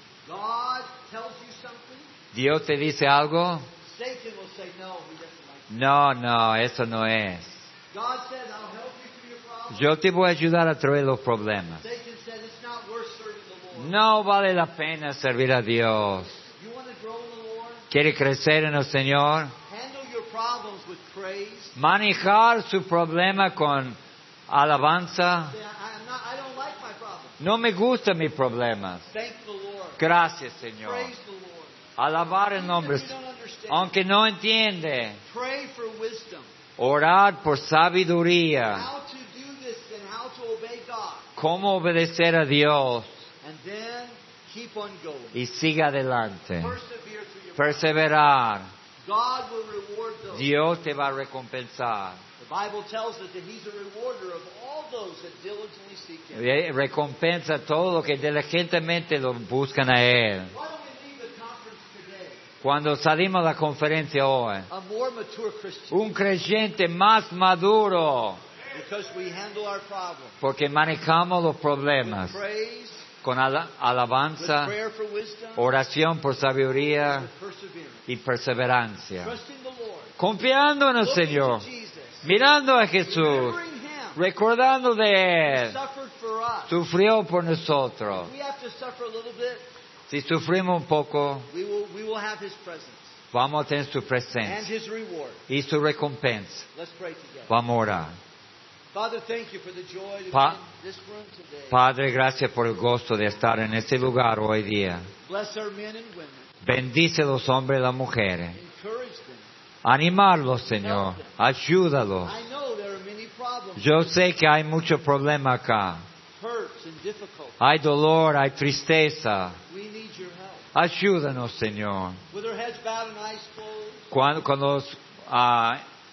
God tells you something, Dios te dice algo, Satan will say, No, he doesn't like no, no, eso no es. it. God says, I'll help you through your problem. Yo te voy a ayudar a traer los problemas. Satan said, It's not worth serving the Lord. No vale la pena servir a Dios. You want to grow in the Lord? Quiere crecer en el Señor, Handle your problems with praise. manejar su problema con alabanza. Say, I, I'm not, I don't like my problems. No me gustan mis problemas. Thank the Lord. Gracias, Señor. Praise the Lord. Alabar el nombre. Even if you don't understand, Aunque no entiende, pray for wisdom. orar por sabiduría, How to do this and how to obey God. cómo obedecer a Dios And then keep on going. y siga adelante. Persevere through your problem. Perseverar. God will reward those. Dios te va a recompensar. The Bible tells us that He's a rewarder of all those that diligently seek Him. Eh, Recompensa todo lo que diligentemente lo buscan a Él. Why don't we leave the conference today Cuando salimos a la conferencia hoy, a more mature Christian? un creyente más maduro, Because we handle our problems. porque manejamos los problemas With praise, con ala- with alabanza, prayer for wisdom, oración por sabiduría. with perseverance. y perseverancia. Trusting the Lord. Confiando en el Looking Señor, to Jesus. mirando a Jesús, Remembering Him. recordando de He Él, suffered for us. sufrió por nosotros. If we have to suffer a little bit, Si sufrimos un poco, we will, we will have His presence vamos a tener su and presencia His reward. y su recompensa. Let's pray together. Vamos a orar. Father, thank you for the joy that's Pa- in this room today. Padre, gracias por el gusto de estar en este lugar hoy día. Bless our men and women. Bendice a los hombres y las mujeres. Encourage them. Animarlos, Señor. Ayúdalos. I know there are many problems, Oh. Yo sé que hay muchos problemas acá. hurts, and difficulties. Hay dolor, hay tristeza. We need your help. Ayúdanos, Señor. With our heads bowed and eyes closed, Cuando, con los, ah,